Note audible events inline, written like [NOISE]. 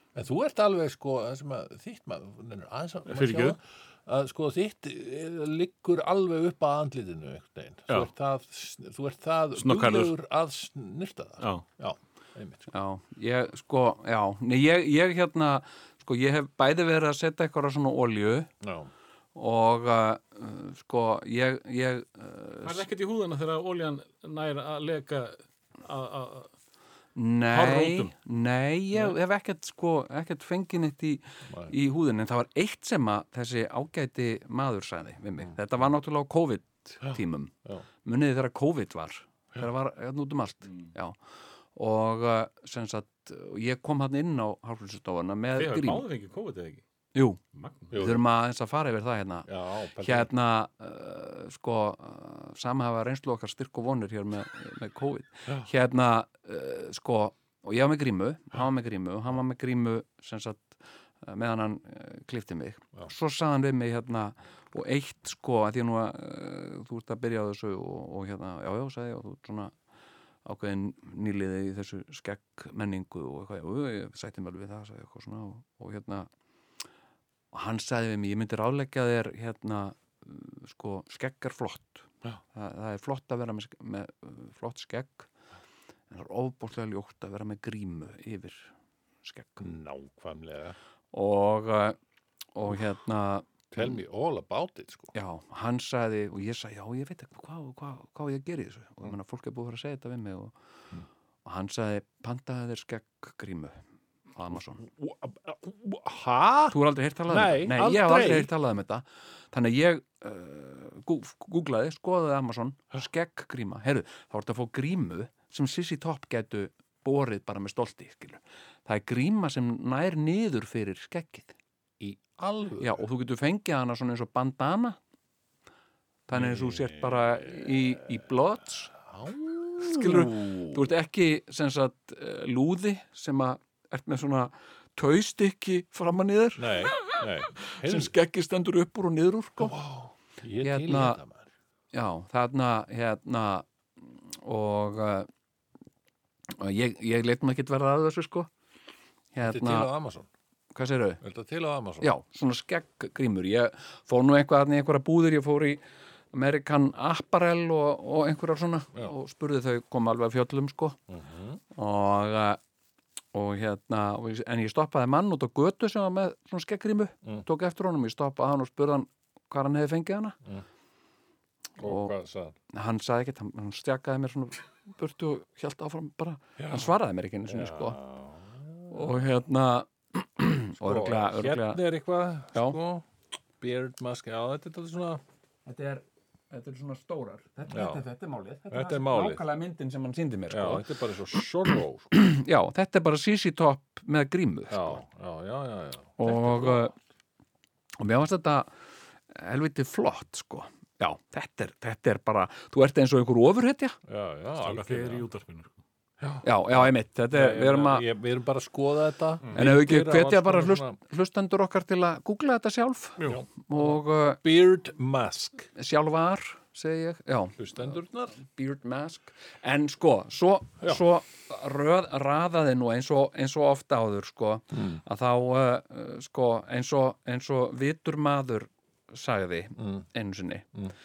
en þú ert alveg sko það sem að þitt maður nennir aðeins að- maður Fyrir sjá ekki. það, að sko þitt eh, liggur alveg upp að andlitinu einhvern veginn. þú Já. ert það, sn- þú ert það Snögghærður. duglegur að snirta það Já. já einmitt sko. Já, ég, sko, já, nei, ég, ég hérna, sko, ég hef bæði verið að setja eitthvað á svona olíu já. og, uh, sko, ég, ég, uh, Það er ekkert í húðina þegar olían nær að leka að... að- Nei, Hárrótum? nei, ég hef ekkert sko, ekkert fengið neitt í, í húðin en það var eitt sem að þessi ágæti maður sagði við mig. Þetta var náttúrulega á COVID-tímum. já. Muniði þegar COVID var. Þegar var hérna út um allt. Já. Og uh, sem sagt, og ég kom hann inn á hárflýsustofana með Þið hefur grím. báðið fengið COVID eða ekki? Jú, Magnum. við þurfum að, að fara yfir það hérna. já, pældi- Hérna, uh, sko, uh, samhafa reynslu okkar styrk og vonir hér með, með COVID hérna uh, sko og ég var með grímu, hann var með grímu og hann var með grímu sem sagt eh, meðan hann uh, klifti mig Já. svo sað hann við mig hérna og eitt sko að því að nú að uh, þú ert að byrja á þessu og, og hérna já já sagði ég og þú ert svona ákveðin nýliði í þessu skekk menningu og eitthvað, já, já, ég sætti mig alveg við það sagði ég eitthvað svona og, og hérna og hann sagði við mig, ég myndi ráleggja þér hérna, uh, sko, skegg er flott Já. Þa, það er flott að vera með, ske- með uh, flott skegg en það er ofbúrslega ljótt að vera með grímu yfir skegg Mm. nákvæmlega og, uh, og hérna tell me all about it sko já, hann sagði og ég sagði, já, ég veit ekki hvað hva, hva ég geri í þessu Mm. og ég meina, fólk er búið að fara að segja þetta við mig og, og hann sagði, pantaði þér skegg grímu á Amazon hæ? Þú er aldrei heyrt talað um Nei, þetta? Nei, ég hef aldrei. aldrei heyrt talað um þetta. Þannig að ég uh, gú- googlaði, skoðaði Amazon, skegg gríma. Herru, þá ertu að fá grímu sem Sissi Topp getu borið bara með stolti, skilur. Það er gríma sem nær niður fyrir skeggið. í alveg Já, og þú getur fengið hana svona eins og bandana. Þannig eins og þú sért bara í, í blots. Skilur, þú ert ekki sem sagt eh, lúði sem að ert með svona taustykki framan í þér nei, nei sem Heyrðu, skeggi stendur upp úr og niður úr sko. ég til í hérna- þetta maður Já, þarna hérna og uh, og ég, ég leitum ekki verða að þessu sko þetta er til hérna, á Amazon hvað segir þau? þetta er til á Amazon Já, svona skegggrímur ég fór nú eitthvað þarna í einhverja búðir ég fór í American Apparel og, og einhverjar svona Já. Mhm. og spurði þau kom alveg að fjöllum sko og uh, og hérna, og ég- en ég stoppaði mann út á götu sem var með svona skeggrímu Mm. tók eftir honum, ég stoppaði hann og spurði hann hvað hann hefði fengið hana Mm. og hvað sagði hann? hann sagði ekkert, hann, hann stjakaði mér svona burtu og hjælt áfram bara hann svaraði mér ekki einu sinni sko og hérna [CLEARS THROAT] og örglega, Og örglega Sko, Hérna er eitthvað, Já. sko, beard mask, já, þetta er þetta svona, þetta, er, þetta er svona stórar þetta, Já. þetta er málið þetta, Þetta er málið. nákvæmlega myndin sem hann síndi mér já, sko. þetta er bara svo sorrow, sko. já. þetta er bara sisi topp með grímu eh, sko. Já, já, já, já, já. og, og mér varst þetta helviti flott sko. já, já, þetta er, þetta er bara þú ert eins og einhver ofurhetja já, já, Alveg þegar í algjörlega. útarpinu. sko. já, já, einmitt, þetta er, Ég við erum meina, að ég- Við erum bara að Mm. skoða þetta en hefur ekki Myndir af hvetja alls bara konar hlust, svona- hlustendur okkar til að googla þetta sjálf Jú. og uh, Beard mask sjálfar segi ég, já, Hlustendurnar beard mask en sko, svo, Já. svo röð, raðaði nú eins og, eins og ofta áður sko, að þá uh, uh, sko, eins og, eins og vitur maður sagði einu sinni